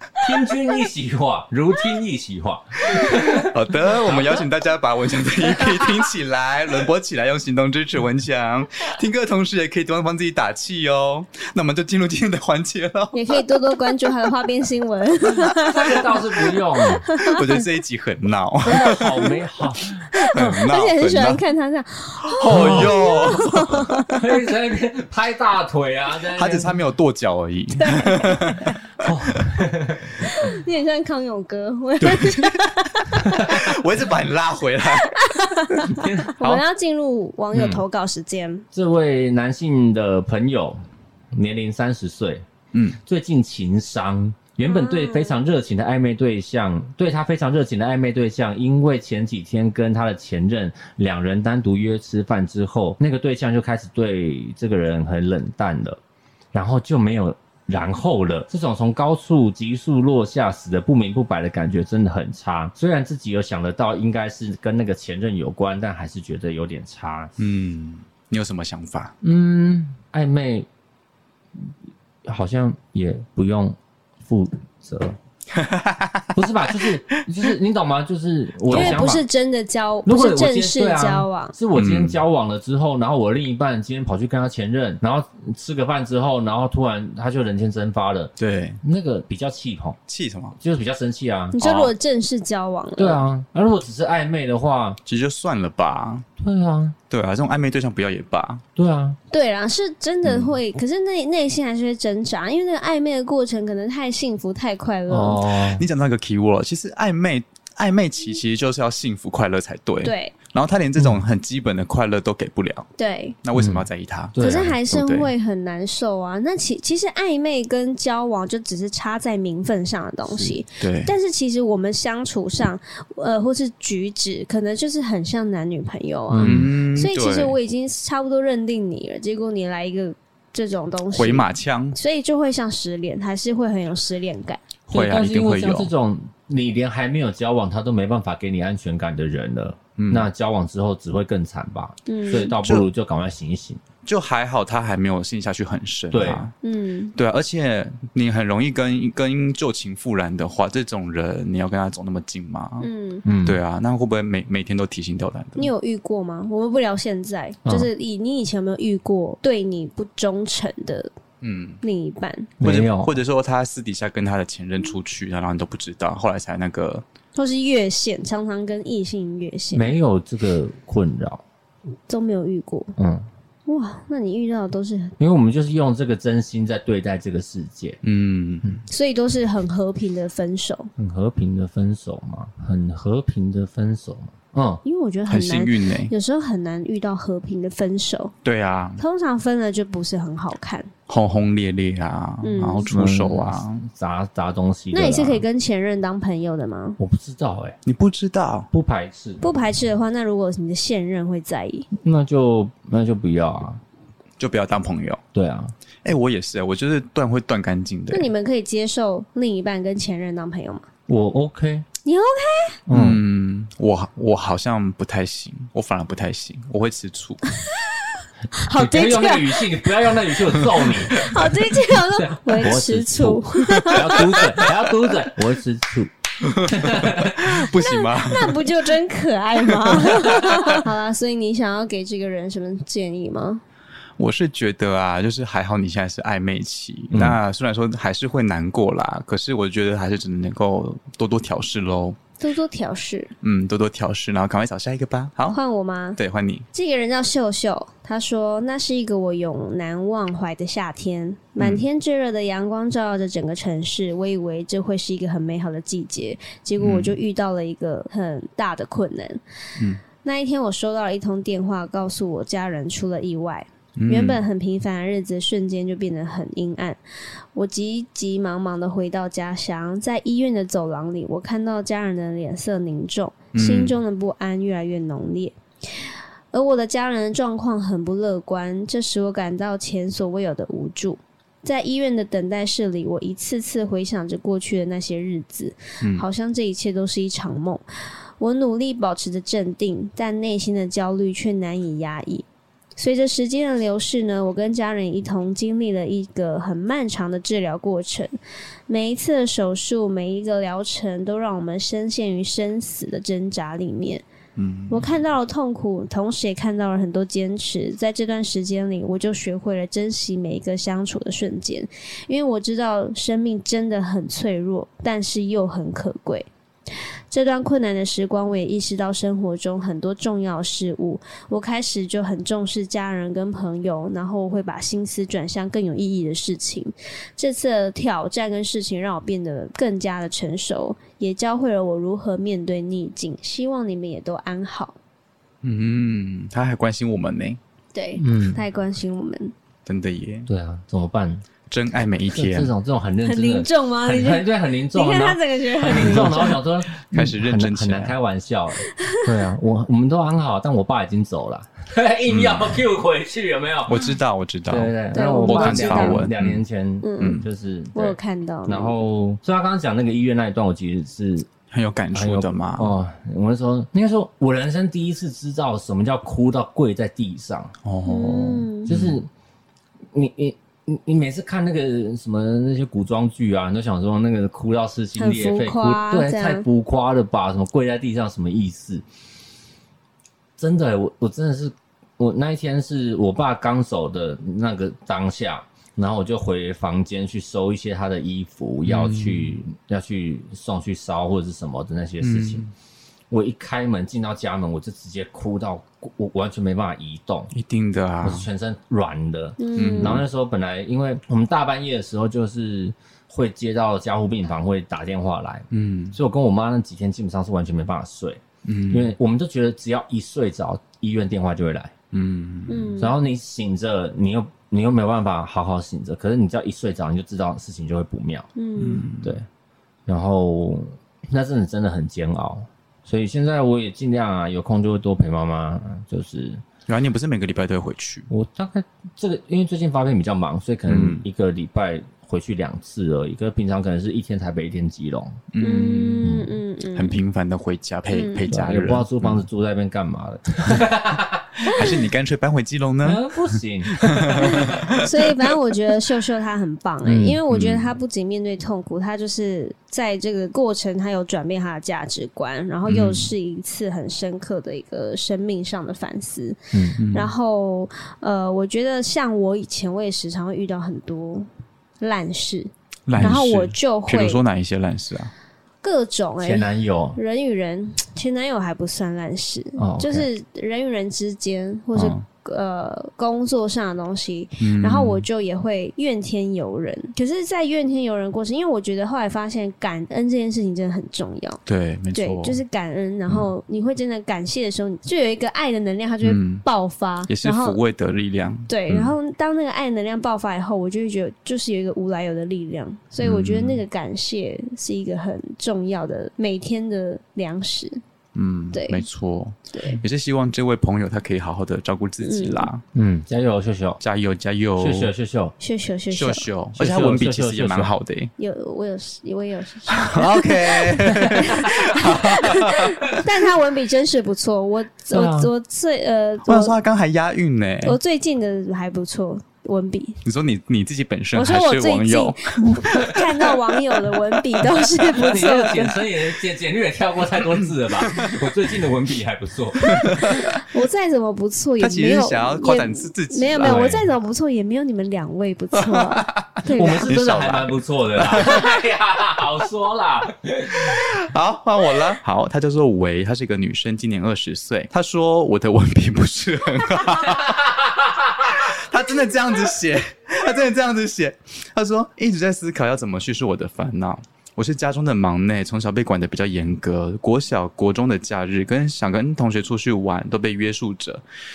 听君一席话，如听一席话。好的，我们邀请大家把文强的 EP 听起来，轮播起来，用行动支持文强。听歌的同时也可以帮帮自己打气哦。那我们就进入今天的环节 喽。也可以多多关注他的花边新 闻。这个倒是不用， 我觉得这一集很闹。真的好美好， 很闹，而且很喜欢闹。看他这样，哦 哟，可以在那边拍大腿啊，在那边他只差没有跺脚而已。有点像康永哥。我我一直把你拉回来。 我们要进入网嗯友投稿时间，这位男性的朋友，年龄三十岁，嗯，最近情伤。原本对啊非常热情的暧昧对象，对他非常热情的暧昧对象，因为前几天跟他的前任两人单独约吃饭之后，那个对象就开始对这个人很冷淡了，然后就没有然后了。这种从高处急速落下、死的不明不白的感觉真的很差。虽然自己有想得到应该是跟那个前任有关，但还是觉得有点差。 嗯，你有什么想法？嗯，暧昧好像也不用负责，不是吧？就是就是你懂吗？就是我因的为想不法是。真的交，如不果我是今正天式对交啊往，，是我今天嗯交往了之后，然后我另一半今天跑去跟他前任，然后吃个饭之后，然后突然他就人间蒸发了，对，那个比较气吼，气什么？就是比较生气啊。你说如果正式交往了，对，啊，那如果只是暧昧的话，其实就算了吧。对啊，对啊，这种暧昧对象不要也罢。对啊，对啦，是真的会，可是内内心还是会挣扎，因为那个暧昧的过程可能太幸福、太快乐了。哦，你讲到一个 key word，其实暧昧暧昧期其实就是要幸福快乐才对。，嗯对然后他连这种很基本的快乐都给不了，对，那为什么要在意他？对啊可是还是对不对会很难受啊。那其其实暧昧跟交往就只是差在名分上的东西，对，但是其实我们相处上，呃，或是举止，可能就是很像男女朋友啊。嗯所以其实对我已经差不多认定你了，结果你来一个这种东西，回马枪，所以就会像失恋，还是会很有失恋感。对，会啊，但一是因定为会像这有。种你连还没有交往，他都没办法给你安全感的人了，嗯那交往之后只会更惨吧？所以嗯倒不如就赶快醒一醒。就还好，他还没有陷下去很深、啊。对嗯，对啊，而且你很容易跟跟旧情复燃的话，这种人你要跟他走那么近吗？嗯，嗯，对啊，那会不会每每天都提心吊胆的？你有遇过吗？我们不聊现在，嗯就是以你以前有没有遇过对你不忠诚的嗯，另一半，或没者有或者说他私底下跟他的前任出去，然后你都不知道，后来才那个或是越线，常常跟异性越线，没有这个困扰，都没有遇过。嗯，哇，那你遇到的都是，因为我们就是用这个真心在对待这个世界，嗯，所以都是很和平的分手，很和平的分手嘛，很和平的分手嘛，嗯，因为我觉得很幸难。运呢、有时候很难遇到和平的分手，对啊，通常分了就不是很好看。轰轰烈烈啊，嗯然后出手啊，嗯砸砸东西的啦。那你是可以跟前任当朋友的吗？我不知道哎、你不知道，不排斥，不排斥的话，那如果你的现任会在意，那就那就不要啊，就不要当朋友。对啊，哎、我也是、我就是断会断干净的、那你们可以接受另一半跟前任当朋友吗？我 OK，你 OK？嗯嗯，我我好像不太行，我反而不太行，我会 吃醋。好啊你不要低调用，那个语气，你不要用那个语气，我揍你！ 好低调，我 说啊我会我吃吃醋醋。还要嘟嘴，还要嘟嘴， 我会吃醋。不行吗？ 那不就真可爱吗？好啦，所以你想要给这个人什么建议吗？我是觉得啊，就是还好你现在是暧昧期，嗯那虽然说还是会难过啦，可是我觉得还是只能够多多调试喽。多多调试，嗯，多多调试，然后赶快找下一个吧。好，换我吗？对，换你。这个人叫秀秀，他说那是一个我永难忘怀的夏嗯天，满天炙热的阳光照耀着整个城市，我以为这会是一个很美好的季节，结果我就遇到了一个很大的困难。嗯那一天我收到了一通电话，告诉我家人出了意外，嗯原本很平凡的日子瞬间就变得很阴暗。我急急忙忙的回到家乡，在医院的走廊里，我看到家人的脸色凝重，嗯心中的不安越来越浓烈。而我的家人的状况很不乐观，这使我感到前所未有的无助。在医院的等待室里，我一次次回想着过去的那些日子，嗯好像这一切都是一场梦。我努力保持着镇定，但内心的焦虑却难以压抑。随着时间的流逝呢，我跟家人一同经历了一个很漫长的治疗过程。每一次的手术，每一个疗程，都让我们深陷于生死的挣扎里面。嗯我看到了痛苦，同时也看到了很多坚持。在这段时间里，我就学会了珍惜每一个相处的瞬间，因为我知道生命真的很脆弱，但是又很可贵。这段困难的时光，我也意识到生活中很多重要事物，我开始就很重视家人跟朋友，然后我会把心思转向更有意义的事情。这次的挑战跟事情让我变得更加的成熟，也教会了我如何面对逆境。希望你们也都安好。嗯，他还关心我们呢，对，嗯，太关心我们，真的耶，对啊，怎么办？真爱每一这这天，种这种很认很真凝的，重吗？ 你很很对，很凝你重，啊看然他后整个觉得很很凝重，然后想说嗯开始认真很起难很难来。开玩笑了。对啊，我我们都安好，但我爸已经走了，硬要 Q 回去有没有？我知道，我知道对，对对然后我爸看两发文两年前，嗯嗯，就是我对有看到，然后，所以他刚刚讲那个医院那一段，我其实是很有感很触有的嘛。哦，我们说应该说，我人生第一次知道什么叫哭到跪在地上，哦，嗯，就是你你。你你每次看那个什么那些古装剧啊，你都想说那个哭到撕心裂很肺，浮哭夸对，这样太浮夸了吧？什么跪在地上什么意思？真的欸、我我真的是我那一天是我爸刚走的那个当下，然后我就回房间去收一些他的衣服，要去、嗯要去送去烧或者是什么的那些事情。嗯我一开门进到家门，我就直接哭到我我完全没办法移动，一定的啊我，全身软的。嗯，然后那时候本来因为我们大半夜的时候就是会接到加护病房会打电话来，嗯所以我跟我妈那几天基本上是完全没办法睡，因嗯为我们就觉得只要一睡着，医院电话就会来，嗯，嗯，然后你醒着，你又你又没有办法好好醒着，可是你只要一睡着，你就知道事情就会不妙，嗯对，然后那阵子真的很煎熬。所以现在我也尽量啊，有空就会多陪妈妈，就是然后你不是每个礼拜都会回去，我大概这个，因为最近发片比较忙，所以可能嗯一个礼拜回去两次而已。可是平常可能是一天台北，一天基隆，嗯，嗯嗯嗯，很频繁的回家陪嗯陪对啊家也不人知，道租房子住在那边干嘛的。还是你干脆搬回基隆呢？嗯，不行，所以，反正我觉得秀秀她很棒哎、嗯因为我觉得她不仅面对痛苦，她就是在这个过程，她有转变她的价值观，然后嗯又是一次很深刻的一个生命上的反思。嗯然后，呃，我觉得像我以前，我也时常会遇到很多烂事， 烂然后我事，就比会如说哪一些烂事啊？各种哎、 前男 友人与人前男友还不算烂事，哦，OK 就是人与人之间，或是、嗯呃工作上的东西，嗯然后我就也会怨天尤人。可是，在怨天尤人过程，因为我觉得后来发现感恩这件事情真的很重要。对，没对，错，嗯就是感恩，然后你会真的感谢的时候，你就有一个爱的能量，它就会嗯爆发，也是然后抚慰的力量。对，嗯然后当那个爱能量爆发以后，我就会觉得就是有一个无来由的力量，所以我觉得那个嗯感谢是一个很重要的每天的粮食。嗯，对没错，对，也是希望这位朋友他可以好好的照顾自己啦，嗯，加油，秀秀，加油加油，秀秀，秀秀，秀秀秀秀秀，秀，秀而且他文笔其秀秀实也秀蛮秀好的诶有我有我也有， OK， 但他文笔真是不错。我对啊我我最呃，我想说我他刚还押韵呢。我最近的还不错，文笔。你说你你自己本身我说还我是最网近友， 看到网友的文笔都是不那你这错个 的简。称也简简略也跳过太多字 了吧？我最近的文笔还不错，啊我再怎么不错，也他其没实有是想要夸也展自自己啦，没有没有，对我再怎么不错，也没有你们两位不 错啊。对我吧们？是真的还蛮不错的啦。 哎呀，好说啦， 好，换我了。好，她叫做维，她是一个女生，今年二十岁。她说我的文笔不是很好， 她真的这样子写，她真的这样子写。她说一直在思考要怎么叙述我的烦恼。我是家中的忙内，从小被管得比较严格，国小、国中的假日跟想跟同学出去玩都被约束着。